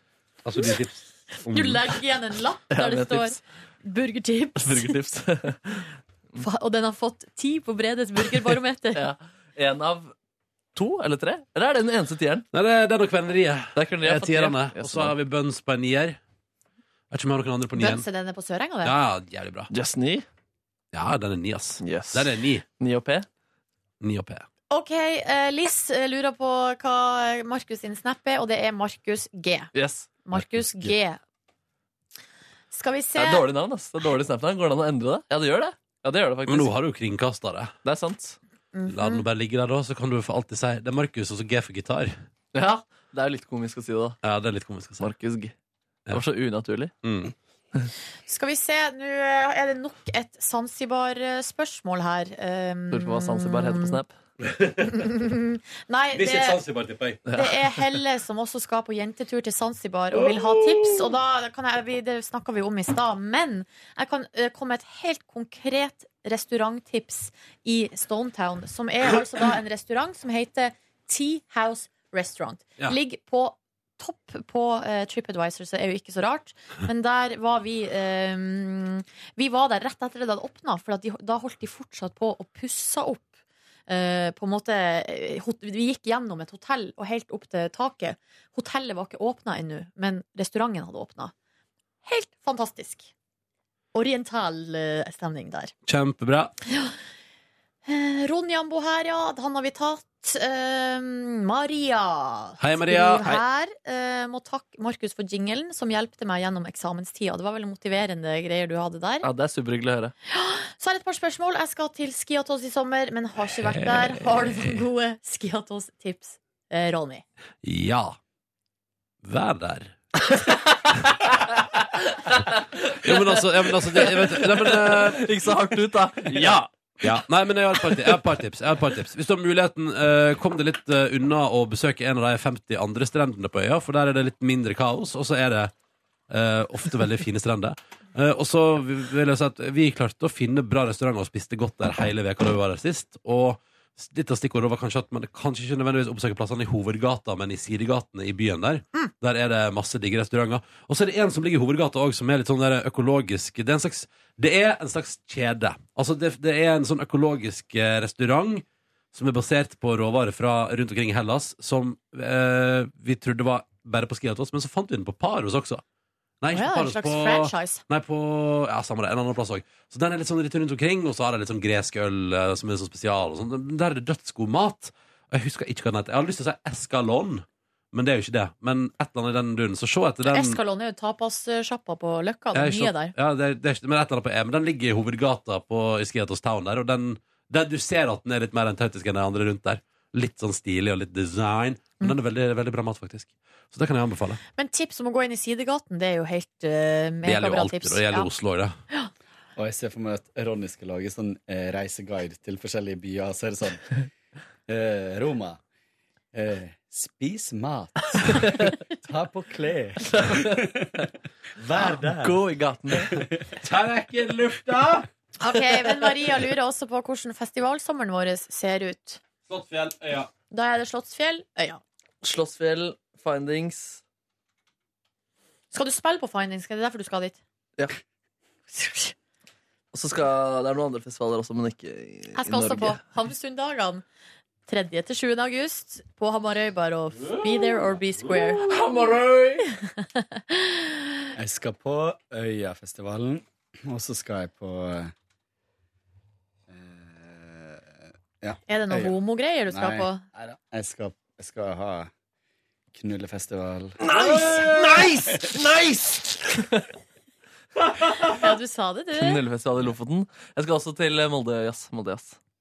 Altså de tips om Du legger igjen en lapp Ja, der det med står tips. 'burgertips', Burgertips. Fa- og den har fått ti på Bredes burgerbarometer. ja. En av to eller tre? Eller er det den eneste tieren? Nei, det, det er nok venneriet. Der kunne de Det ha er fått tier. tierne. Ja, Og så sånn. har vi Buns på en nier. Vet ikke om vi har noen andre på nieren. Bønse, den er på Sørenga, det. Ja, ja, jævlig bra. Just ni. Ja, den er ni, ass. Yes. Den er ni. Ni og P. Ni og P. OK, eh, Liss eh, lurer på hva Markus sin snap er, og det er Markus G. Yes. Markus G. Skal vi se Det er et dårlig navn. ass. Det er dårlig Snapchat. Går det an å endre det? Ja, det gjør det. Ja, det gjør det Men nå faktisk. har du jo kringkasta det. Det er sant. Mhm. La den bare ligge der, da, så kan du for alltid si det er Markus og så G for gitar. Ja, Det er jo litt komisk å si det, da. Ja, det er litt komisk å si. Markus G. Det var så unaturlig. Mm. Skal vi se, nå eh, er det nok et Zanzibar-spørsmål her. Um, Lurer på hva Zanzibar heter på Snap. Nei, det, Zanzibar, tipper jeg. det er Helle som også skal på jentetur til Zanzibar og vil ha tips. Og da kan jeg, vi- det snakka vi om i stad, men jeg kan eh, komme med et helt konkret restauranttips i Stonetown. Som er altså da en restaurant som heter Tea House Restaurant. Ja. Ligger på topp på eh, TripAdvisor, så det er jo ikke så rart. Men der var vi eh, Vi var der rett etter det hadde åpna, for at de, da holdt de fortsatt på å pusse opp eh, på en måte eh, hot- Vi gikk gjennom et hotell og helt opp til taket. Hotellet var ikke åpna ennå, men restauranten hadde åpna. Helt fantastisk. Oriental eh, stemning der. Kjempebra. Eh, Ronjambo her, ja. Han har vi tatt. Eh, Maria Hei, Maria. skriver her. Eh, må takke Markus for jinglen, som hjelpte meg gjennom eksamenstida. Det var vel motiverende greier du hadde der. Ja, Det er superhyggelig å høre. Så er det et par spørsmål. Jeg skal til Skiatos i sommer, men har ikke vært der. Har du noen gode Skiatos-tips, eh, Ronny? Ja. Vær der. ja, men altså, ja, men altså det, jeg vet, nei, men, Gikk så hardt ut, da. Ja. ja. Nei, men jeg har et par, ti- jeg har et par tips. Jeg har et par tips. Hvis du har muligheten, eh, kom deg litt eh, unna og besøk en av de 50 andre strendene på øya, for der er det litt mindre kaos, og så er det eh, ofte veldig fine strender. Eh, og så vil jeg si at vi klarte å finne bra restauranter og spiste godt der hele veka da vi var der sist. Og s- litt av stikkordet var kanskje at man kanskje ikke nødvendigvis oppsøker plassene i hovedgata, men i sidegatene i byen der. Der er det masse digge restauranter. Og så er det en som ligger i hovedgata òg, som er litt sånn der økologisk Det er en slags, det er en slags kjede. Altså, det, det er en sånn økologisk eh, restaurant som er basert på råvarer fra rundt omkring i Hellas, som eh, vi trodde var bare på Skiatos, men så fant vi den på Paros også. Nei, Å ikke ja, på Paros, en slags på, franchise. Nei, på ja, samme det, en annen plass òg. Så den er litt sånn litt rundt omkring, og så har de litt sånn gresk øl eh, som er sånn spesial. Og sånn. Der er det dødsgod mat. Og Jeg husker ikke hva den heter. Jeg hadde lyst til å si Escalon, men det er jo ikke det. Men et eller annet i den duren. Så se etter den. Escalon er jo tapassjappa på Løkka. Jeg Den er nye ikke- der. Ja, det, er- det er ikke, men et eller annet på E. Men den ligger i hovedgata på, i Skiatos Town der, og den, der du ser at den er litt mer autentisk enn de andre rundt der. Litt sånn stilig og litt design. Men den er veldig, veldig bra mat, faktisk. Så det kan jeg anbefale. Men tips om å gå inn i sidegaten, det er jo helt uh, Det gjelder jo megabra alt. tips. og Det gjelder Ja. Oslo òg, det. Og jeg ser for meg at Ronny skal lage sånn eh, reiseguide til forskjellige byer. Så er det sånn eh, Roma. Eh, spis mat. Ta på klær. Vær der. Gå i gatene. Ta vekk lufta. Ok, men Maria lurer også på hvordan festivalsommeren vår ser ut. Slottsfjell, øya. Da er det Slottsfjell, øya. Slottsfjell, Findings. Skal du spille på Findings? Er det derfor du skal dit? Ja. Og så skal Det er noen andre festivaler også, men ikke i, i Jeg skal også på Norge. Hamsundagene. 3. til 7. august på Hamarøy Bar og Be There or Be Square. Hamarøy! Jeg skal på Øyafestivalen, og så skal jeg på eh, ja, Er det noe Øya. homogreier du skal Nei. på? Neida. Jeg skal, jeg skal ha knullefestival. Nice! Nice! Ja, du sa det, du. Knullefestival i Lofoten. Jeg skal også til eh, Molde Jazz. Molde Jazz.